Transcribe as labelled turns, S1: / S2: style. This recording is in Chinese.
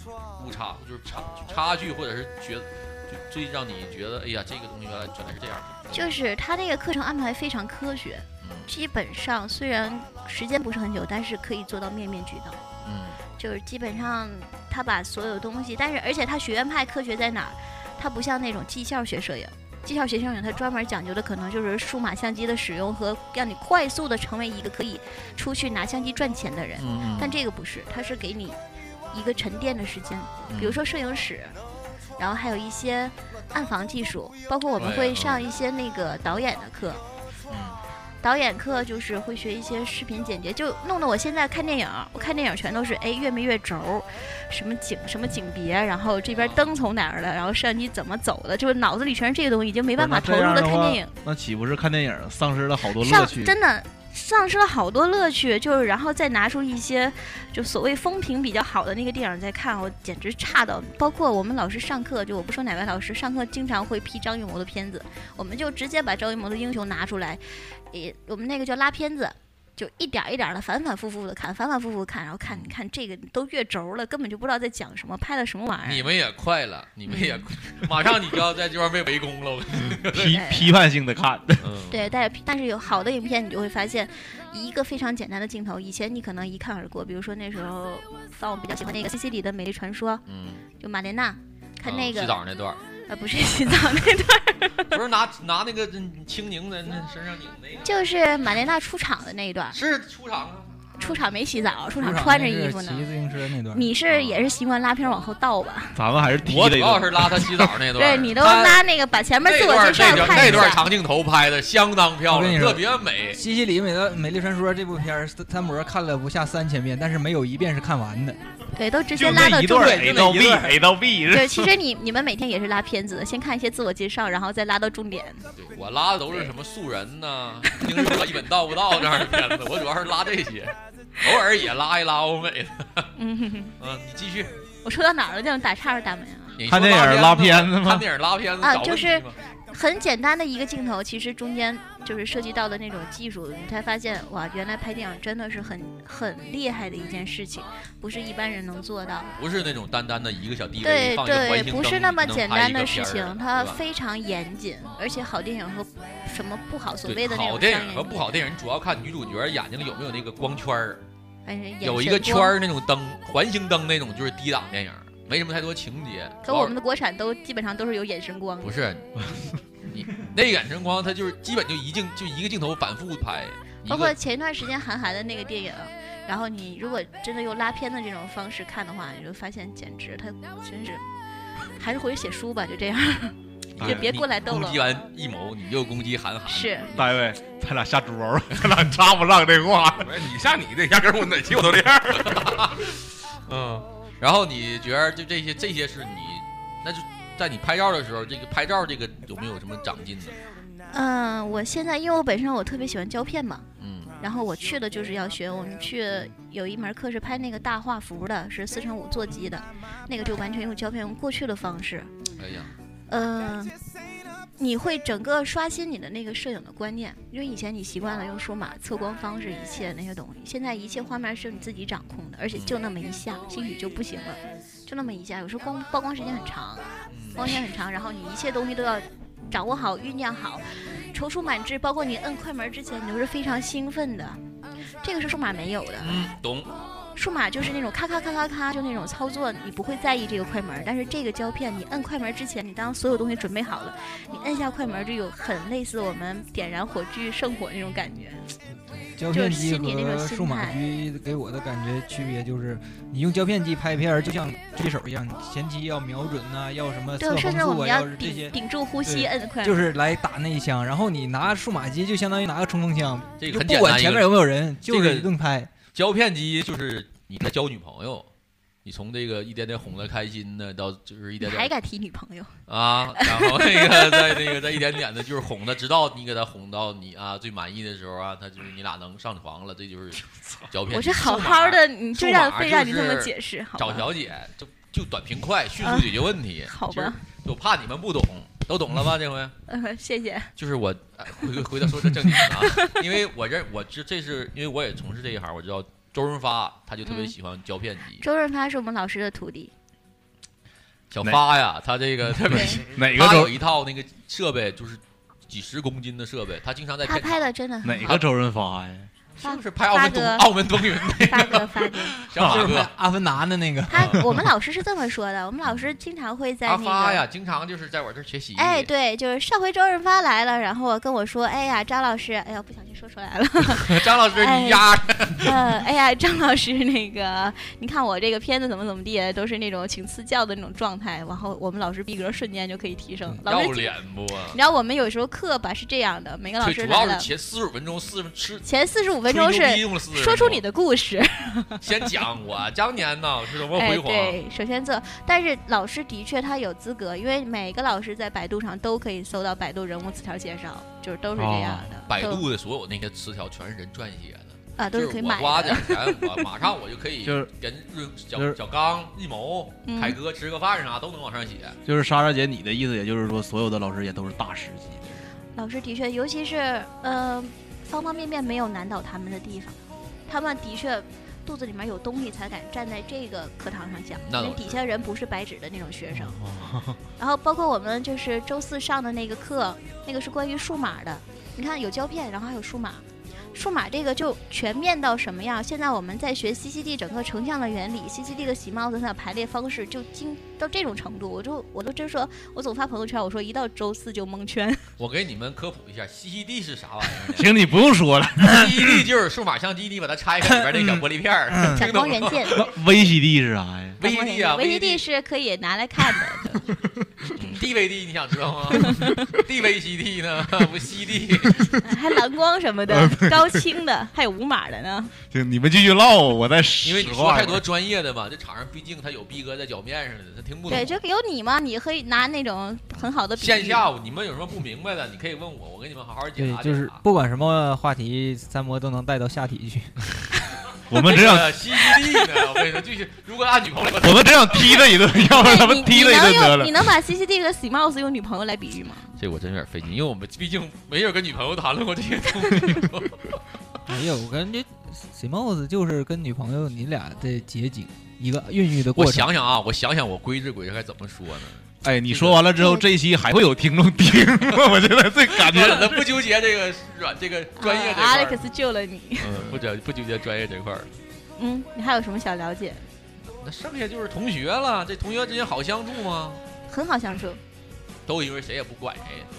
S1: 误差就是差差距，或者是觉就最让你觉得哎呀，这个东西原来原来是这样的。嗯
S2: 就是他那个课程安排非常科学，基本上虽然时间不是很久，但是可以做到面面俱到。
S1: 嗯
S2: 就是基本上他把所有东西，但是而且他学院派科学在哪儿？他不像那种技校学摄影，
S1: 嗯
S2: 技校学摄影它专门讲究的可能就是数码相机的使用和让你快速的成为一个可以出去拿相机赚钱的人，
S1: 嗯嗯
S2: 但这个不是，它是给你一个沉淀的时间，
S1: 嗯
S2: 比如说摄影史，然后还有一些暗房技术，包括我们
S1: 对
S2: 会
S1: 嗯
S2: 上一些那个导演的课，导演课就是会学一些视频剪辑，就弄得我现在看电影，我看电影全都是哎越没越轴，什么景什么景别，然后这边灯从哪儿了，然后摄像机怎么走的，就是脑子里全是这个东西，已经没
S3: 没
S2: 办法投入了看电影。，
S3: 那岂不是看电影丧失了好多乐
S2: 上
S3: 趣？
S2: 真的丧失了好多乐趣，就是然后再拿出一些就所谓风评比较好的那个电影再看，我简直差到，包括我们老师上课，就我不说哪位老师上课经常会批张艺谋的片子，我们就直接把张艺谋的《英雄》拿出来，也我们那个叫拉片子。就一点儿一点的反反复复的看，反反复复地看，然后看，你看这个都越轴了，根本就不知道在讲什么，拍的什么玩意儿。
S1: 你们也快了，你们也快，
S2: 嗯
S1: 马上你就要在这边被围攻了。我跟你
S2: 哎
S1: 嗯
S3: 批批判性的看，
S2: 对，但是但是有好的影片，你就会发现一个非常简单的镜头，以前你可能一看而过。比如说那时候放我比较喜欢那个 C C 里的《美丽传说》，
S1: 嗯，
S2: 就马莲娜， 看那个
S1: 啊洗澡那段儿，
S2: 呃不是洗澡那段 儿，
S1: 不是拿拿那个嗯青柠在那身上拧那个，
S2: 就是马莲娜出场的那一段。
S1: 是出场吗？
S2: 出场没洗澡，出场啊穿着衣服呢。
S4: 骑自行车那段，
S2: 你
S1: 啊
S2: 是也是习惯拉片往后倒吧？
S3: 咱们还是踢
S1: 我
S3: 了
S1: 主
S3: 一
S1: 要
S3: 顿。
S1: 是拉他洗澡那段儿，
S2: 对你都
S1: 他
S2: 拉那个把前面
S1: 那
S2: 自我
S1: 段
S2: 介
S1: 儿
S2: 绍
S1: 那段
S2: 看
S1: 那
S2: 一
S1: 段
S2: 下。
S1: 长镜头拍的相当漂
S4: 我跟
S1: 亮，
S4: 你说
S1: 特别美。
S4: 西西里美的美丽传说这部片儿，三三伯看了不下三千遍，但是没有一遍是看完的。
S2: 对，都直接
S3: 就
S2: 拉到
S3: 那一
S2: 重
S3: 段
S2: 点。
S3: A 到 B，A 到 B 是
S2: 对， 其实你你们每天也是拉片子的，先看一些自我介绍，然后再拉到重点。
S1: 对我拉的都是什么素人呐、听说一本道不道这样的片子，我主要是拉这些， 偶尔也拉一拉欧美的。
S2: 嗯。
S1: 嗯，你继续。
S2: 我说到哪儿了？这啊样打岔是打没了。
S1: 你
S3: 看
S1: 说
S3: 电影
S1: 拉
S3: 拉片子吗
S1: 看电影拉片子
S2: 啊
S1: 找问
S2: 就是
S1: 题吗
S2: 很简单的一个镜头，其实中间就是涉及到的那种技术，你才发现哇，原来拍电影真的是很很厉害的一件事情，不是一般人能做到。
S1: 不是那种单单的一个小地位
S2: 对
S1: 放一个
S2: 对
S1: 环，形
S2: 不是
S1: 灯
S2: 那么
S1: 能
S2: 简
S1: 拍
S2: 单
S1: 一个
S2: 的事
S1: 片儿
S2: 情，它
S1: 对吧
S2: 非常严谨，而且好电影和什么不好所
S1: 对
S2: 谓的那
S1: 好
S2: 种
S1: 电
S2: 商
S1: 影和不好电影，主要看女主角眼睛里有没有那个光圈儿，
S2: 影，
S1: 有一个圈儿。那种灯，环形灯那种就是低档电影，没什么太多情节。
S2: 可我们的国产都基本上都是有眼神光的
S1: 不，是，你那个眼神光，它就是基本就一镜就一个镜头反复拍，一
S2: 包括
S1: 个
S2: 前一段时间韩寒的那个电影，然后你如果真的用拉片的这种方式看的话，你就发现简直他真是，还是回去写书吧，就这样。
S3: 哎
S2: 就别过来逗
S1: 你
S2: 了
S1: 攻击完一谋，你又攻击韩寒，
S2: 是，
S3: 大卫，咱俩下猪包， 咱俩插不上这话。
S5: 不是你像你的，压根儿我哪期我都这样。
S1: 嗯，然后你觉得就这些这些是你，那就在你拍照的时候，这个拍照这个有没有什么长进呢？
S2: 嗯，我现在因为我本身我特别喜欢胶片嘛，
S1: 嗯，
S2: 然后我去的就是要学，我们去有一门课是拍那个大画幅的，是四乘五座机的，那个就完全用胶片用过去的方式，
S1: 哎呀，
S2: 嗯、你会整个刷新你的那个摄影的观念，因为以前你习惯了用数码测光方式一切那些东西，现在一切画面是你自己掌控的，而且就那么一下，兴许就不行了，就那么一下，有时候光曝光时间很长，曝光时间很长，然后你一切东西都要掌握好、酝酿好，踌躇满志，包括你摁快门之前，你都是非常兴奋的，这个是数码没有的。
S1: 嗯，懂，
S2: 数码就是那种咔咔咔咔咔，就那种操作，你不会在意这个快门。但是这个胶片，你摁快门之前，你当所有东西准备好了，你摁下快门就有很类似我们点燃火炬圣火那种感觉。
S4: 胶片机
S2: 就是心里那
S4: 和
S2: 种心态
S4: 数码机给我的感觉区别就是，你用胶片机拍片儿就像狙手一样，前期要瞄准呐、要什么测
S2: 对，
S4: 风
S2: 甚至我
S4: 速啊，
S2: 们
S4: 要
S2: 要
S4: 是这些
S2: 屏，屏住呼吸
S4: 对
S2: 摁快门。
S4: 就是来打那一枪。然后你拿数码机就相当于拿个冲锋枪，
S1: 这
S4: 就
S1: 个很
S4: 不
S1: 简
S4: 管
S1: 单一
S4: 前面
S1: 个。
S4: 有没有人，就
S1: 这
S4: 是
S1: 个
S4: 一顿拍。
S1: 胶片机就是你在交女朋友，你从这个一点点哄她开心呢，到就是一
S2: 你
S1: 点
S2: 还
S1: 点
S2: 敢提女朋友？
S1: 啊，然后那个在那个在一点点的，就是哄她，直到你给她哄到你啊最满意的时候啊，她就是你俩能上床了，这 就是胶片机。
S2: 我是好
S1: 数码
S2: 好的，你
S1: 数
S2: 就让
S1: 码
S2: 非
S1: 就
S2: 让你这么
S1: 是
S2: 解释，好
S1: 找
S2: 吧？
S1: 小姐，就就短平快， 迅
S2: 啊
S1: 速解决问题。
S2: 好
S1: 就是
S2: 吧，
S1: 就怕你们不懂，都懂了吧？这回
S2: 呃，谢谢。
S1: 就是我哎回回回到说这正经的啊，因为我认我知这是因为我也从事这一行，我知道周润发他就特别
S2: 嗯
S1: 喜欢胶片机，
S2: 周润发是我们老师的徒弟，
S1: 小发呀，他这个特别
S2: 对
S1: 喜
S3: 哪个
S1: 他有
S3: 周
S1: 一套那个设备，就是几十公斤的设备，他经常在
S2: 他
S1: 片
S2: 拍
S1: 场
S2: 的真的很
S3: 哪个周润发呀？
S1: 是不是拍澳门东澳门东云
S2: 发哥发 哥，
S1: 小马
S4: 就是
S1: 哥
S4: 阿凡达的那个，
S2: 他我们老师是这么说的，我们老师经常会在
S1: 阿
S2: 那
S1: 发
S2: 个。
S1: 呀，经常就是在我这儿学习。
S2: 哎，对，就是上回周润发来了，然后跟我说：“哎呀，张老师，哎呀，不小心说出来了。
S1: 张老师
S2: 哎
S1: 你压
S2: 呃，哎呀，张老师，那个，你看我这个片子怎么怎么地，都是那种请赐教的那种状态，然后我们老师逼格瞬间就可以提升。老
S1: 嗯要
S2: 师，
S1: 脸不啊？
S2: 你知道我们有时候课吧是这样的，每个老
S1: 对，
S2: 师
S1: 主
S2: 来
S1: 要是
S2: 了，
S1: 前四十分钟四分吃
S2: 前四十五分
S1: 吹
S2: 钟是
S1: 牛逼用了40分钟
S2: 说出你的故事，
S1: 先讲我当年呢是多么
S2: 哎，
S1: 辉煌。
S2: 对，首先这，但是老师的确他有资格，因为每个老师在百度上都可以搜到百度人物词条介绍，就是都是这样的，
S1: 哦百
S2: 都
S1: 度的所有那些词条全是人撰写的，
S2: 啊都
S1: 就是是
S2: 可以
S1: 我
S2: 买
S1: 花
S2: 的
S1: 点。钱，我马上我就可以
S3: 就是
S1: 跟润小
S3: 就是
S1: 小刚、一谋、
S2: 嗯
S1: 凯哥吃个饭啥都能往上写。
S3: 就是莎莎姐，你的意思也就是说，所有的老师也都是大师级的。
S2: 老师的确，尤其是呃，方方面面没有难倒他们的地方，他们的确肚子里面有东西才敢站在这个课堂上讲，
S1: 那
S2: 因为
S1: 倒
S2: 底
S1: 是哦
S2: 下人不是白纸的那种学生。 然后包括我们就是周四上的那个课，那个是关于数码的，你看有胶片，然后还有数码。数码这个就全面到什么样？现在我们在学 CCD 整个成像的原理，CCD 的洗帽子它的排列方式就精到这种程度，我就我都真说，我总发朋友圈，我说一到周四就蒙圈。
S1: 我给你们科普一下，CCD 是啥玩意儿呢
S3: 行，你不用说了
S1: ？CCD 就是数码相机，你把它拆开里边那小玻璃片
S3: 嗯
S1: 儿，听
S2: 闪嗯
S1: 懂
S2: 光元
S1: 吗
S2: 件，
S3: 哦，VCD 是啥呀？
S1: ？VCD 啊
S2: ，VCD 是可以拿来看 的。
S1: DVD 你想知道吗？DVCD 呢？不 CD
S2: 还蓝光什么的，高清的，还有无码的呢。
S3: 行，你们继续唠，我再
S1: 因为你
S3: 使
S1: 说
S3: 唤
S1: 太
S3: 一会
S1: 多
S3: 儿
S1: 专业的嘛，这场上毕竟他有逼格在脚面上的，他听不懂。
S2: 对，就有你嘛，你可以拿那种很好的比喻
S1: 线 下你们有什么不明白的，你可以问我，我给你们好好解
S4: 对，
S1: 答。
S4: 就是不管什么话题，三模都能带到下 体去。
S3: 我们只想，
S1: 西西地呢，我跟你说，就是如果按女朋友，
S3: 我们只想踢他一顿，要不然
S2: 哎
S3: 咱
S2: 你
S3: 们踢 他
S2: 你
S3: 一
S2: 能
S3: 顿得
S2: 用你
S3: 了。
S2: 能把 CCD 和 CMOS 用女朋友来比喻吗？
S1: 这我真有点费劲，因为我们毕竟没有跟女朋友谈论过这些东西。
S4: 没有，哎我感觉 Simos 就是跟女朋友你俩的结晶，一个孕育的过
S1: 我
S4: 程。
S1: 想想啊，我想想，我规制规制该怎么说呢？
S3: 哎，你说完了之后，这一期还会有听众听 吗？我觉得这感觉
S1: 算啊 了，咱不纠结这个软这个专业这
S2: 啊
S1: 块儿，
S2: Alex 救了你。
S1: 嗯，不纠不纠结专业这块儿。
S2: 嗯，你还有什么想了解？
S1: 那剩下就是同学了，这同学之间好相处吗？
S2: 很好相处。
S1: 都因为谁也不管谁，